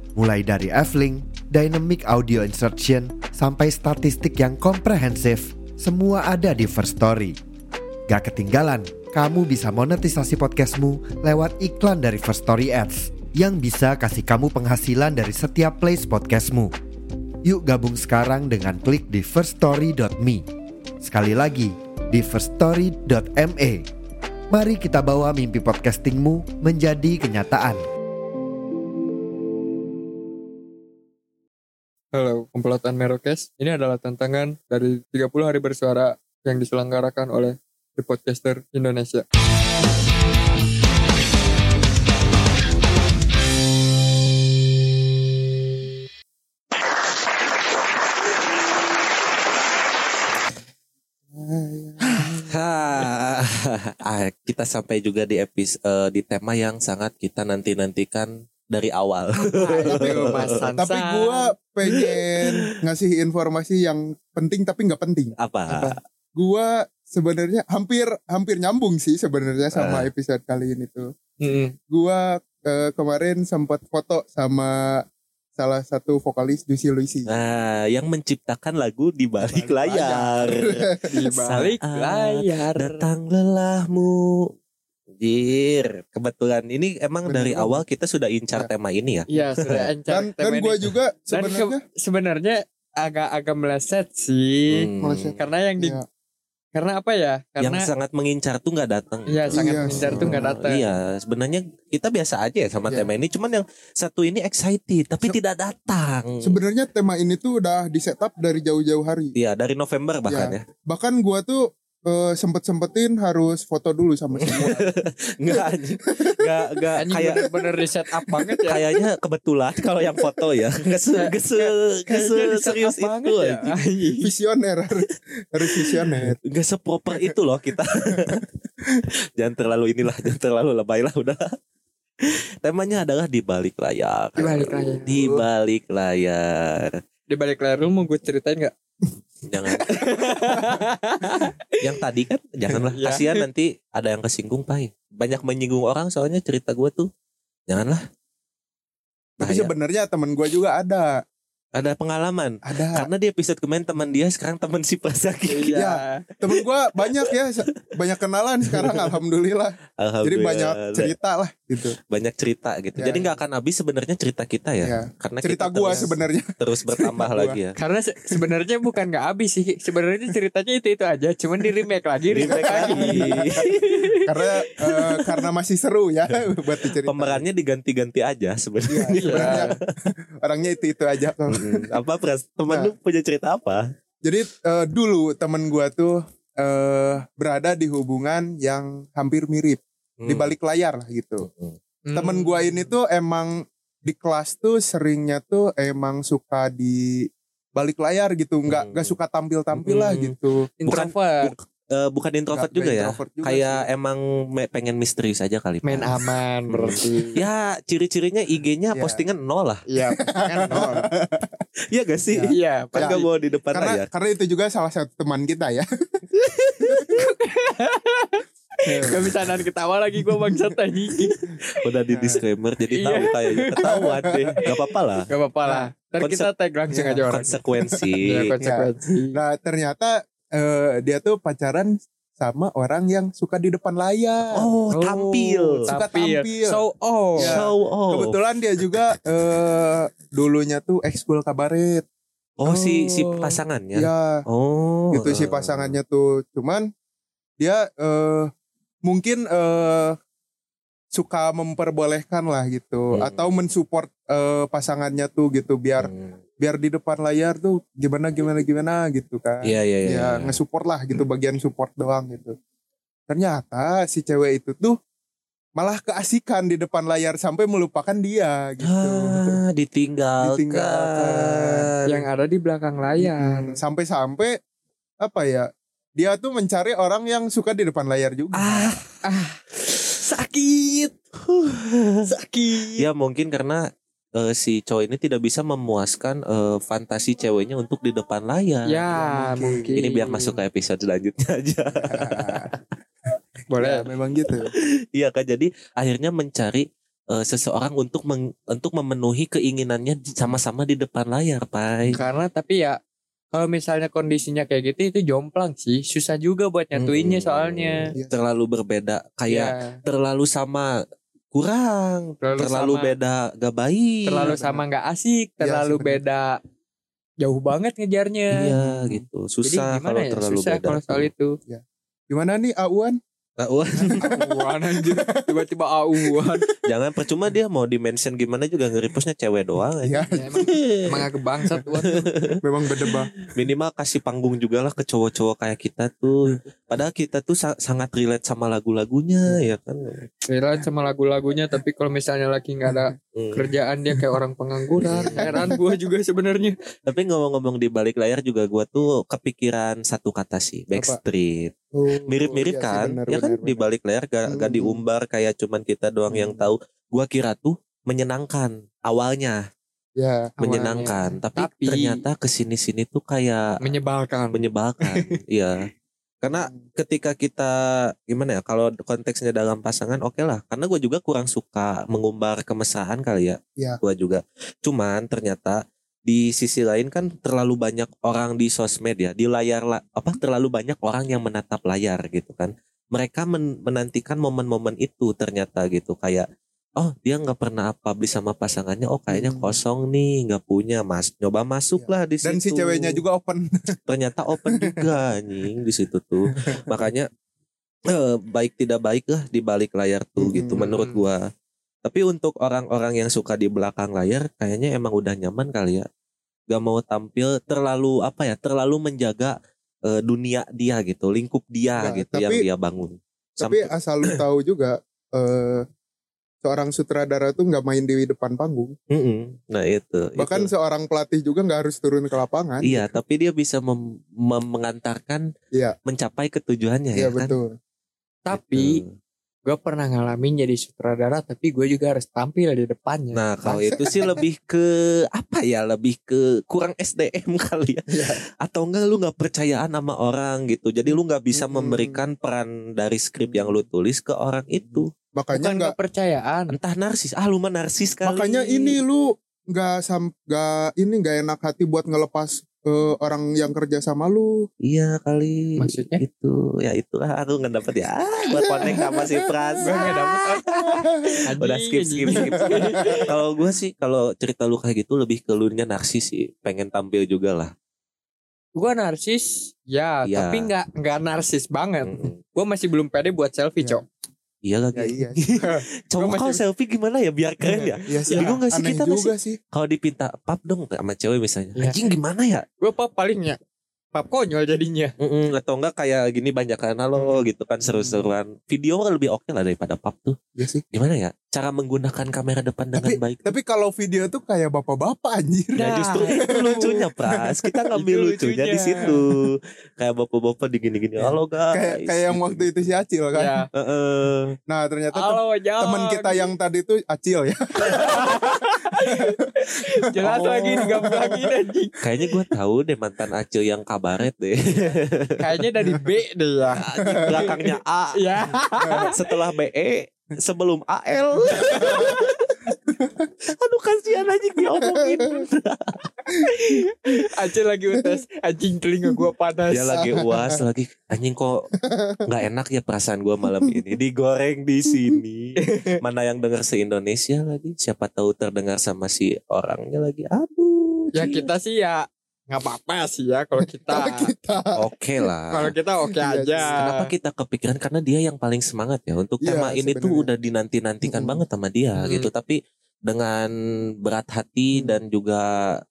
Mulai dari F-Link, Dynamic Audio Insertion, sampai statistik yang komprehensif, semua ada di First Story. Gak ketinggalan, kamu bisa monetisasi podcastmu lewat iklan dari First Story Ads yang bisa kasih kamu penghasilan dari setiap place podcastmu. Yuk gabung sekarang dengan klik di firststory.me. Sekali lagi, di firststory.me. Mari kita bawa mimpi podcastingmu menjadi kenyataan. Halo, komplotan Merokes. Ini adalah tantangan dari 30 hari bersuara yang diselenggarakan oleh The Podcaster Indonesia. Ah, kita sampai juga di episode di tema yang sangat kita nanti nantikan dari awal. Ayo, Mas Sansan. Tapi gua pengen ngasih informasi yang penting tapi nggak penting. Apa? Gua sebenarnya hampir hampir nyambung sih sebenarnya sama episode kali ini tuh. Mm-mm. Gua eh, kemarin sempat foto sama salah satu vokalis Juicy Luisi. Nah, yang menciptakan lagu di balik layar. Di balik layar. Datang lelahmu. Jir, kebetulan ini emang Bener dari awal kita sudah incar Ya. tema ini ya. Iya, sudah encar Dan tema gua ini. juga sebenarnya sebenarnya agak-agak meleset sih. Hmm. Meleset. Karena yang di Iya. Karena apa ya? Yang Karena sangat mengincar tuh nggak datang. Iya, sangat Iya mengincar tuh nggak datang. Iya, sebenarnya kita biasa aja ya sama Iya. tema ini. Cuman yang satu ini excited tapi Se- tidak datang. sebenarnya tema ini tuh udah di setup dari jauh-jauh hari. Iya, dari November bahkan ya. Bahkan gua tuh eh, sempet-sempetin harus foto dulu sama semua. Enggak anjing. Enggak enggak kayak bener-bener di set up banget ya. kayaknya kebetulan kalau yang foto ya enggak se enggak se set serius itu ya. anjing. Visioner harus, harus visioner. Enggak seproper itu loh kita. jangan terlalu inilah, jangan terlalu lebay lah udah. Temanya adalah di balik layar. Di balik layar. Di balik layar. Di balik layar lu mau gue ceritain nggak? Jangan. yang tadi kan janganlah Iya. kasihan nanti ada yang kesinggung pai. Banyak menyinggung orang soalnya cerita gue tuh. Janganlah. Tapi Bahaya. sebenarnya temen gua juga ada. Ada pengalaman. Ada. Karena di episode kemarin teman dia sekarang teman si Pasaki. Iya. Temen gua banyak ya, banyak kenalan sekarang alhamdulillah. Jadi Alhamdulillah. banyak cerita lah gitu. banyak cerita gitu. Ya. Jadi nggak akan habis sebenarnya cerita kita ya. Ya. Karena Cerita kita gua terus, sebenarnya. terus bertambah Cerita lagi ya. Karena se- sebenarnya bukan nggak habis sih. Sebenarnya ceritanya itu itu aja. Cuman di remake lagi, remake, Remake lagi. lagi. karena eh, karena masih seru ya buat diceritain. Pemerannya diganti-ganti aja sebenarnya. sebenarnya orangnya itu itu aja kok. Apa Pras? Temen Nah. lu punya cerita apa? Jadi eh, dulu temen gua tuh eh berada di hubungan yang hampir mirip di Hmm. balik layar lah gitu. Hmm. Temen gua ini tuh emang di kelas tuh seringnya tuh emang suka di balik layar gitu, nggak Hmm. nggak suka tampil-tampil lah Hmm. gitu. introvert, Eh, bukan introvert Nggak- juga ya. introvert juga Kayak sih. emang me- pengen misterius aja kali. main Pak. aman berarti. Ya ciri-cirinya IG-nya Iya. postingan nol lah. Iya, kan nol. Iya gak sih? Iya, Kan pasti. gak mau di depan karena layar. karena itu juga salah satu teman kita ya. Gak bisa nahan ketawa lagi gue bangsat tadi. Udah di disclaimer jadi Iya. tahu kayaknya ketahuan deh. Gak apa-apa lah. Gak apa-apa lah. Konsep- kita tag langsung Iya, aja orang. Konsekuensi. Iya, konsekuensi. Nah ternyata eh, dia tuh pacaran sama orang yang suka di depan layar. Oh, tampil. Suka tampil. So oh. Ya. Show off. Kebetulan dia juga eh dulunya tuh ekskul kabaret. Oh, si si Oh. pasangannya. Ya, Oh. gitu si pasangannya tuh. Cuman dia eh mungkin eh suka memperbolehkan lah gitu Hmm. atau mensupport eh, pasangannya tuh gitu biar Hmm. Biar di depan layar tuh gimana gimana gimana gitu kan. Iya iya iya. ya nge-support lah gitu bagian support doang gitu. Ternyata si cewek itu tuh malah keasikan di depan layar sampai melupakan dia gitu. Ah, ditinggalkan. Ditinggalkan. Yang ada di belakang layar. Hmm, Sampai-sampai apa ya? Dia tuh mencari orang yang suka di depan layar juga. Ah, Ah, sakit. Huh, sakit. ya mungkin karena eh, si cowok ini tidak bisa memuaskan eh, fantasi ceweknya untuk di depan layar. Ya, mungkin. mungkin. Ini biar masuk ke episode selanjutnya aja. Boleh. Ya, memang gitu. Iya kan jadi akhirnya mencari eh, seseorang untuk meng- untuk memenuhi keinginannya sama-sama di depan layar, Pai. Karena tapi ya kalau misalnya kondisinya kayak gitu itu jomplang sih, susah juga buat nyatuinnya Mm-mm. soalnya. Iya. Terlalu berbeda kayak Ya, terlalu sama kurang, Terlalu terlalu, sama- beda gak baik. terlalu sama nggak asik, Iya, terlalu sebenarnya. beda jauh banget ngejarnya. Iya gitu. Jadi Susah gimana kalau ya? terlalu Susah beda. kalau soal itu. Gimana nih Auan? Auan anjir, tiba-tiba auan. jangan percuma dia mau di mention gimana juga nge-repostnya cewek doang. Ya, Ya, emang, emang agak bangsat tuh. memang berdebah. Minimal kasih panggung juga lah ke cowok-cowok kayak kita tuh. Padahal kita tuh sa- sangat relate sama lagu-lagunya ya kan. Heran sama lagu-lagunya tapi kalau misalnya lagi nggak ada Hmm. kerjaan dia kayak orang pengangguran. Heran gua juga sebenarnya. Tapi ngomong-ngomong di balik layar juga gua tuh kepikiran satu kata sih, backstreet. Oh, Mirip-mirip iya sih, kan? benar, ya kan di balik layar gak, gak Hmm. diumbar kayak cuman kita doang yang Hmm. tahu. Gua kira tuh menyenangkan awalnya, Ya, menyenangkan. Tapi, Tapi- ternyata ke sini-sini tuh kayak Menyebalkan. menyebalkan. Iya. Karena ketika kita gimana ya kalau konteksnya dalam pasangan oke lah. Karena gue juga kurang suka mengumbar kemesraan kali ya Iya. gue juga. Cuman ternyata di sisi lain kan terlalu banyak orang di sosmed ya di layar la- apa terlalu banyak orang yang menatap layar gitu kan. Mereka men- menantikan momen-momen itu ternyata gitu. Kayak oh dia nggak pernah publish sama pasangannya. Oh kayaknya Hmm. kosong nih nggak punya. Mas nyoba masuk lah di Dan si situ. ceweknya juga open. ternyata open juga anjing di situ tuh. Makanya eh, baik tidak baik lah di balik layar tuh gitu Hmm. menurut gua. Tapi untuk orang-orang yang suka di belakang layar kayaknya emang udah nyaman kali ya. Gak mau tampil terlalu apa ya terlalu menjaga eh, dunia dia gitu lingkup dia Nah, gitu yang tapi- dia bangun. Tapi Sampai- asal lu tahu juga eh seorang sutradara tuh nggak main di depan panggung. Mm-mm. nah itu Bahkan itu. seorang pelatih juga nggak harus turun ke lapangan. iya tapi dia bisa mem- mem- mengantarkan Iya. mencapai ketujuannya Iya ya kan betul. Tapi Gitu. Gue pernah ngalamin jadi sutradara tapi gue juga harus tampil di depannya. Nah kalau itu sih lebih ke apa ya lebih ke kurang SDM kali ya Iya. atau enggak lu nggak percayaan sama orang gitu jadi lu nggak bisa Mm-mm. memberikan peran dari skrip yang lu tulis ke orang itu Makanya Bukan nggak kepercayaan. entah narsis ah lu mah narsis kali makanya ini lu nggak sam nggak ini nggak enak hati buat ngelepas eh, orang yang kerja sama lu. iya kali Maksudnya? itu ya itulah aku nggak dapet ya Ah, gua connect sama si Pras Gue nggak dapet. udah skip skip skip kalau gue sih kalau cerita lu kayak gitu lebih ke lu nya narsis sih pengen tampil juga lah gue narsis, ya, Iya. tapi nggak nggak narsis banget. Mm-mm. Gue masih belum pede buat selfie, Iya. cok. Iya Ya lagi iya. cowok Gua kalau masih- selfie gimana ya biar keren ya Iya sih. Bingung nggak sih aneh kita juga sih. kalau dipinta pap dong sama cewek misalnya Iya. anjing gimana ya Gue pap palingnya, pap konyol jadinya. Mm-mm, atau enggak kayak gini banyak kan halo gitu kan seru-seruan video kan lebih oke lah daripada pap tuh Iya sih. gimana ya cara menggunakan kamera depan dengan baik Tapi kalau video tuh kayak bapak-bapak anjir. Nah, Nah, justru itu lucunya Pras Kita ngambil Itu lucunya di lucunya. situ Kayak bapak-bapak di gini-gini Halo guys kayak kayak yang waktu itu si Acil kan. Ya. Heeh. Nah ternyata Halo, teman kita yang tadi tuh Acil ya. jelas Oh. lagi digabung lagi anjing. Kayaknya gue tahu deh mantan Acil yang kabaret deh Kayaknya dari B deh ya. Belakangnya A ya. Setelah BE Sebelum AL Aduh kasihan anjing diomongin Acil lagi utas anjing telinga gua panas. Dia lagi uas lagi anjing kok nggak enak ya perasaan gua malam ini digoreng di sini. Mana yang dengar se Indonesia lagi? Siapa tahu terdengar sama si orangnya lagi. Aduh. Ya kita sih ya nggak apa-apa sih ya kalau kita. Kita Oke lah. Kalau kita oke Iya, aja. Kenapa kita kepikiran karena dia yang paling semangat ya untuk Iya, tema ini tuh udah dinanti-nantikan Mm-mm. banget sama dia Mm. gitu tapi dengan berat hati Mm. dan juga